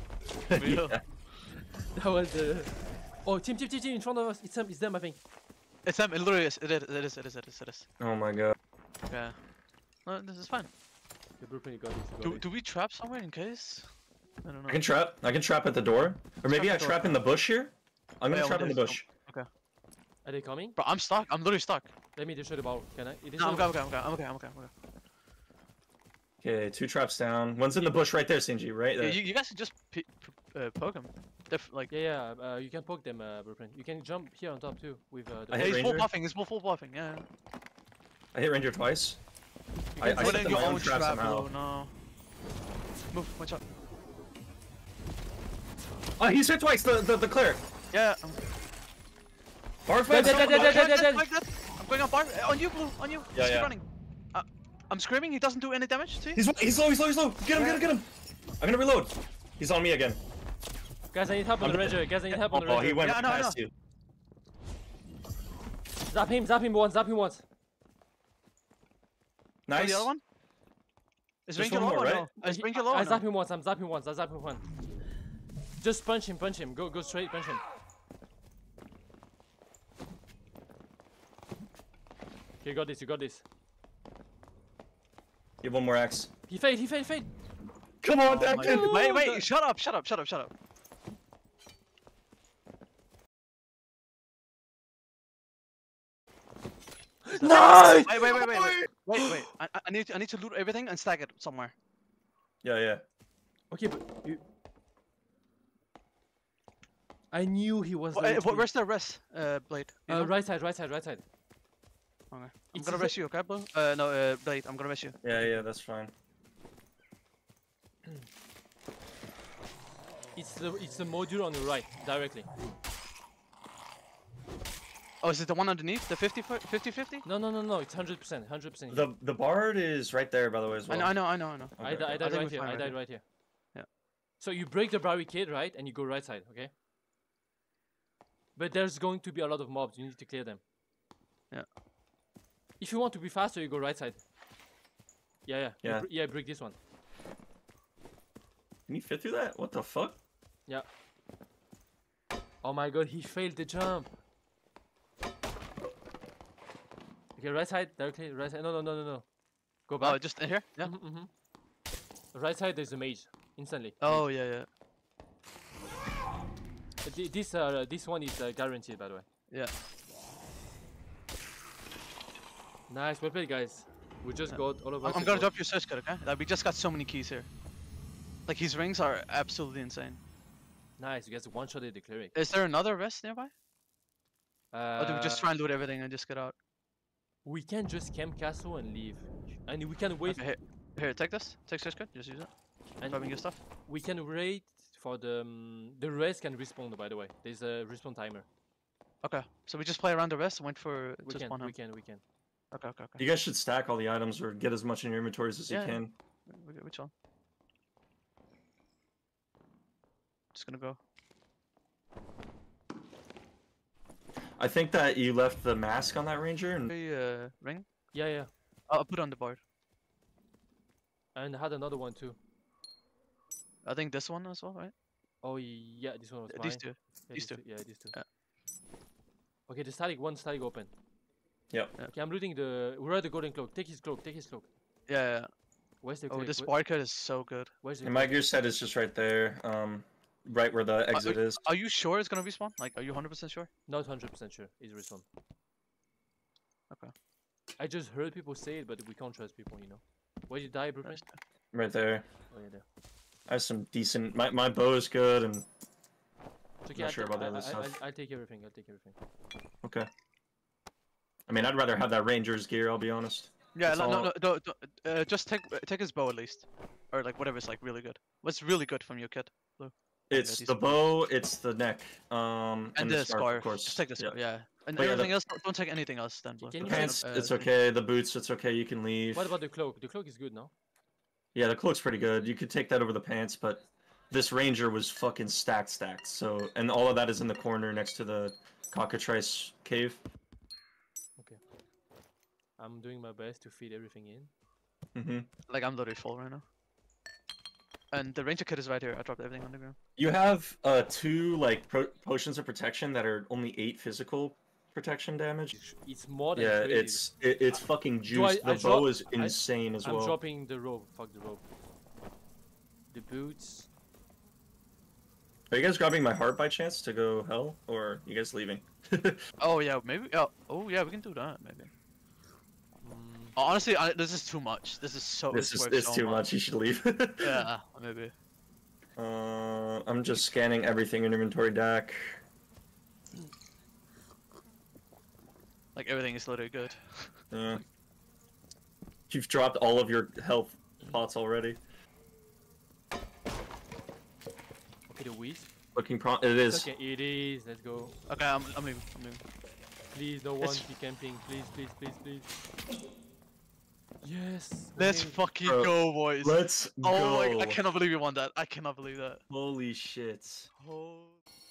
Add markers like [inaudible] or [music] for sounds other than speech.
[laughs] That was the. Oh, team, team, team, team in front of us. It's them. It's them. I think. It's them. It literally is. It is. It is. It is. It is. It is. Oh my god. Yeah. No, this is fine. The Blooprint you got this. you got Do, do we trap somewhere in case? I don't know. I can trap. I can trap at the door. Or maybe Trap I the door. trap in the bush here. I'm gonna yeah, trap in the there's- bush. Are they coming? Bro, I'm stuck. I'm literally stuck. Let me destroy the ball. Can I? It is No, I'm not- okay. I'm okay. I'm okay. I'm okay. I'm okay. Okay, two traps down. One's in the bush right there, Sinji. Right Yeah, there. you, you guys can just p- p- uh, poke him. Def- like, Yeah, yeah. Uh, you can poke them, uh, Blooprint. You can jump here on top too with uh, the. I yeah, hit he's full Ranger. buffing. He's full, full buffing. Yeah. I hit Ranger twice. You I- I Put set in your my own own trap trap, somehow. bro. No. Move. Watch out. Oh, he's hit twice. The the, the cleric. Yeah. I'm, Barf Dead, dead, dead, dead, dead, dead, dead. Like that. I'm going on bar. uh, On you, blue. On you. Yeah, just keep yeah. running. Uh, I'm screaming. He doesn't do any damage. See? He's he's low. He's low. He's low. Get him. Get him. Get him. I'm gonna reload. He's on me again. Guys, I need help on the I'm- ranger. Guys, I need help on the Oh, he went Yeah, I know, I past you. Zap him, zap him once, zap him once. Nice. the other one. Is Just Ranger one low more, or right? no? Is He- Ranger low I or zap no? him once, I'm zapping once, I zap him once. Just punch him, punch him. Go go straight, punch him. Okay, you got this, you got this. Give one more axe. He failed, he failed, failed. Come on, Oh my Declan. God. Wait, the- wait. Shut up. Shut up. Shut up. Shut up. Nice! Wait, wait, wait, wait, wait, wait, wait. I, I- I need, to, I need to loot everything and stack it somewhere. Yeah, yeah. Okay, but you... I knew he was Wh- going uh, to wh- be- where's the rest uh, blade? You Uh, know? right side, right side, right side. Okay. I'm It's gonna the- rest you, okay, blue? Uh, no, uh, blade. I'm gonna rest you. Yeah, yeah. That's fine. It's the it's the module on the right, directly. Oh, is it the one underneath? The 50 50 50? No, no, no, no. It's hundred percent, hundred percent. The the bard is right there, by the way, as I well. know, I know, I know, I know. I, Okay. di- I I died think right here. I died here. right here. Yeah. So you break the barricade, right, and you go right side. Okay. But there's going to be a lot of mobs. You need to clear them. Yeah. If you want to be faster, you go right side. Yeah, yeah. Yeah. br- yeah, break this one. Can you fit through that? What the fuck? Yeah. Oh my god, he failed the jump. Okay, right side, directly, right side. No, no, no, no, no. Go back. Oh, just in here? Yeah. Mhm, mhm. Right side, there's a mage. Instantly. Oh, yeah, yeah. Uh, This, uh, this one is uh, guaranteed, by the way. Yeah. Nice, well played, guys. We just Yeah. got all of us. I'm, gonna drop your search code, okay? Like, we just got so many keys here. Like, his rings are absolutely insane. Nice, you guys one shotted the cleric. Is there another rest nearby? Uh, or do we just try and loot everything and just get out? We can just camp castle and leave. And we can wait. Okay, here, here, take this. Take search code. Just use it. And Grabbing your stuff. we can wait for the um, the rest can respawn. By the way, there's a respawn timer. Okay. So we just play around the rest and wait for We to can, spawn we him. can, we can. Okay, okay, okay. You guys should stack all the items or get as much in your inventories as Yeah, you yeah. can. Wh- Which one? Just gonna go. I think that you left the mask on that ranger, and Hey, uh, ring. Yeah, yeah. I'll I'll put it on the board. And I had another one too. I think this one as well, right? Oh yeah, this one was mine. These two. Yeah, these two. Yeah, these two. Yeah. Okay, the static one static open. Yep. Yeah. Okay, I'm looting the. We're at the golden cloak. Take his cloak. Take his cloak. Yeah. yeah, yeah. Where's the? Oh, cloak? this Where- bar code is so good. Where's the? and my gear set is just right there, um, right where the exit is. Are you sure it's gonna respawn? Like, are you 100% sure? Not hundred percent sure. Is respawn. Okay. I just heard people say it, but we can't trust people, you know. Where did you die, Blooprint? Nice. Right there. Oh yeah, there. I have some decent. My my bow is good, and It's okay. Not I'll sure about the other I- stuff. I'll, I'll take everything. I'll take everything. okay. I mean, I'd rather have that ranger's gear. I'll be honest. Yeah. No, no, all- no, no, no, uh, just take take his bow at least, or like whatever's like really good. What's really good from your kit? It's the bow, it's the neck, um, And, the the scarf, scarf. of course. Just take the Yeah. scarf. Yeah. And But yeah, the- else, don't- don't take anything else then. The pants, uh, it's okay. The boots, it's okay. You can leave. What about the cloak? The cloak is good, no? Yeah, the cloak's pretty good. You could take that over the pants, but this ranger was fucking stacked, stacked. So, and all of that is in the corner next to the cockatrice cave. Okay. I'm doing my best to feed everything in. hmm Like I'm literally full right now. And the ranger kit is right here. I dropped everything on the ground. You have uh two like pro- potions of protection that are only eight physical protection damage. It's- It's more than Yeah, crazy. it's it, it's fucking juice. I- I the bow drop- is I- insane as I'm well. dropping the rope. Fuck the rope. The boots. Are you guys grabbing my heart by chance to go hell, or you guys leaving? [laughs] Oh yeah, maybe. Oh, oh yeah, we can do that maybe. Honestly, I, this is too much. This is so. this is worth it's so too much. You should leave. [laughs] Yeah, maybe. Uh, I'm just scanning everything in inventory deck. Like everything is literally good. [laughs] Yeah. You've dropped all of your health pots already. okay, the wisp. Looking pro. It is. Okay, it is. Let's go. Okay, I'm, I'm leaving. I'm leaving. Please, no one It's- be camping. Please, please, please, please. Yes. Let's win. fucking Bro, go, boys. Let's oh go. my! I cannot believe you won that. I cannot believe that. Holy shit. Oh.